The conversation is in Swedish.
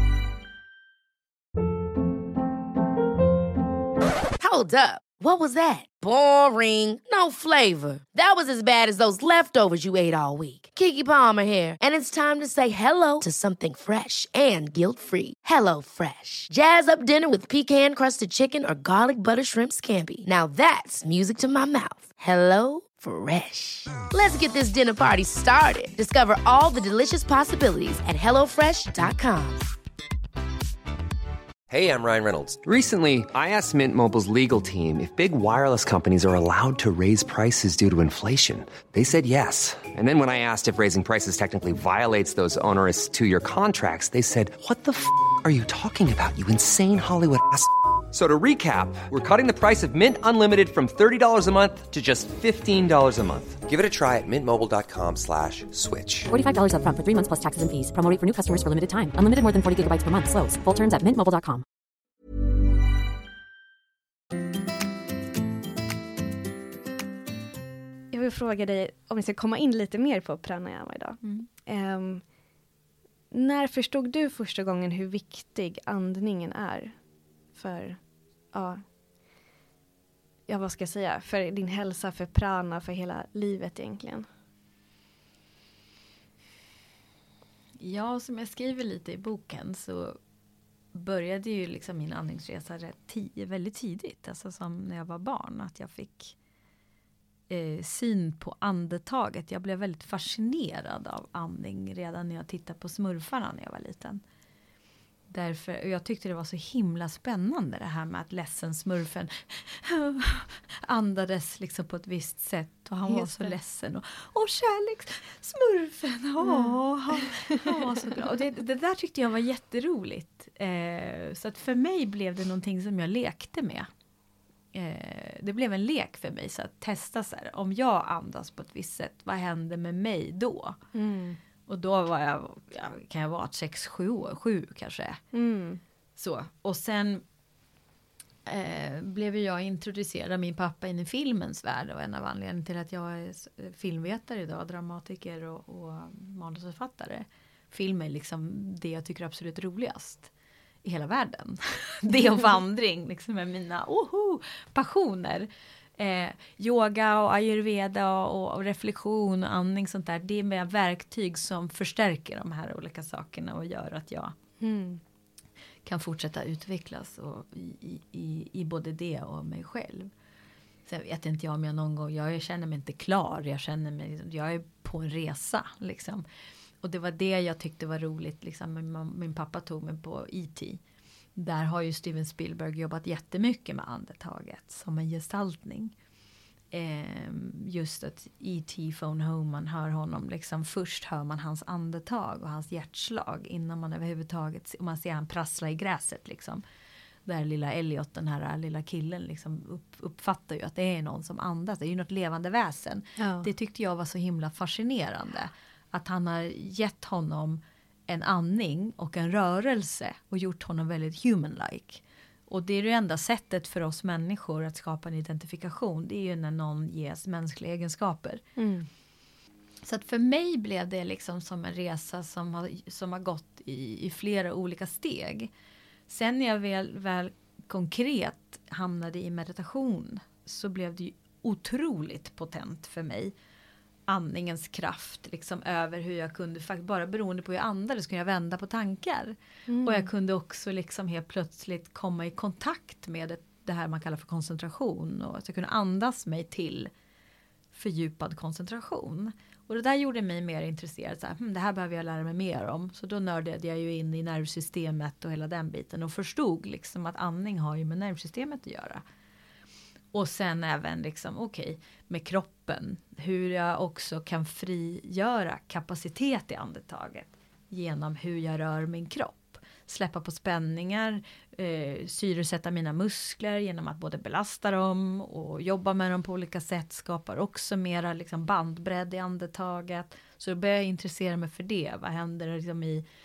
Hold up. What was that? Boring. No flavor. That was as bad as those leftovers you ate all week. Kiki Palmer here, and it's time to say hello to something fresh and guilt-free. Hello Fresh. Jazz up dinner with pecan-crusted chicken or garlic butter shrimp scampi. Now that's music to my mouth. Hello Fresh. Let's get this dinner party started. Discover all the delicious possibilities at hellofresh.com. Hey, I'm Ryan Reynolds. Recently, I asked Mint Mobile's legal team if big wireless companies are allowed to raise prices due to inflation. They said yes. And then when I asked if raising prices technically violates those onerous two year contracts, they said, What the f are you talking about, you insane Hollywood ass? So to recap, we're cutting the price of Mint Unlimited from $30 a month to just $15 a month. Give it a try at mintmobile.com slash switch. $45 upfront for three months plus taxes and fees. Promo rate for new customers for limited time. Unlimited more than 40 gigabytes per month. Slows. Full terms at mintmobile.com. Jag vill fråga dig om vi ska komma in lite mer på pranayama idag. Ehm, när förstod du första gången hur viktig andningen är för, ja, ja vad ska jag säga, för din hälsa, för prana, för hela livet egentligen? Ja, som jag skriver lite i boken så började ju liksom min andningsresa väldigt tidigt. Alltså som när jag var barn. Att jag fick eh, syn på andetaget. Jag blev väldigt fascinerad av andning redan när jag tittade på smurfarna när jag var liten. Därför, och jag tyckte det var så himla spännande det här med att ledsen smurfen andades liksom på ett visst sätt och han var Just så det. ledsen. Och, Åh kärlekssmurfen, åh, han, han var så glad. Och det, det där tyckte jag var jätteroligt. Eh, så att för mig blev det någonting som jag lekte med. Eh, det blev en lek för mig, så att testa så här, om jag andas på ett visst sätt, vad händer med mig då? Och då var jag, ja, kan jag vara 6, 7 år, 7 kanske. Mm. Så, och sen eh, blev jag introducerad av min pappa in i filmens värld och en av anledningarna till att jag är s- filmvetare idag, dramatiker och, och manusförfattare. Film är liksom det jag tycker är absolut roligast i hela världen. det och vandring liksom är mina oho, passioner. Eh, yoga och ayurveda och, och reflektion och andning sånt där. Det är mer verktyg som förstärker de här olika sakerna och gör att jag Mm. kan fortsätta utvecklas och i, i, i, både det och mig själv. Sen vet inte jag om jag någon gång, jag känner mig inte klar, jag känner mig, jag är på en resa liksom. Och det var det jag tyckte var roligt, liksom, min, min pappa tog mig på E.T. Där har ju Steven Spielberg jobbat jättemycket med andetaget som en gestaltning. Ehm, just att E.T. Phone Home, man hör honom liksom först hör man hans andetag och hans hjärtslag innan man överhuvudtaget och man ser han prassla i gräset liksom. Där lilla Elliot, den här lilla killen, liksom upp, uppfattar ju att det är någon som andas. Det är ju något levande väsen. Ja. Det tyckte jag var så himla fascinerande. Att han har gett honom en andning och en rörelse och gjort honom väldigt human-like. Och det är det enda sättet för oss människor att skapa en identifikation. Det är ju när någon ges mänskliga egenskaper. Mm. Så att för mig blev det liksom som en resa som har, som har gått i, i flera olika steg. Sen när jag väl, väl konkret hamnade i meditation så blev det ju otroligt potent för mig. Andningens kraft liksom över hur jag kunde, bara beroende på hur jag andades, kunde jag vända på tankar. Och jag kunde också liksom helt plötsligt komma i kontakt med det, det här man kallar för koncentration. Och att jag kunde andas mig till fördjupad koncentration. Och det där gjorde mig mer intresserad. Så här, hm, det här behöver jag lära mig mer om. Så då nördade jag ju in i nervsystemet och hela den biten. Och förstod liksom att andning har ju med nervsystemet att göra. Och sen även liksom, okej, med kroppen. Hur jag också kan frigöra kapacitet i andetaget. Genom hur jag rör min kropp. Släppa på spänningar, eh, syresätta mina muskler genom att både belasta dem och jobba med dem på olika sätt. Skapar också mera liksom bandbredd i andetaget. Så då börjar jag intressera mig för det. Vad händer liksom i,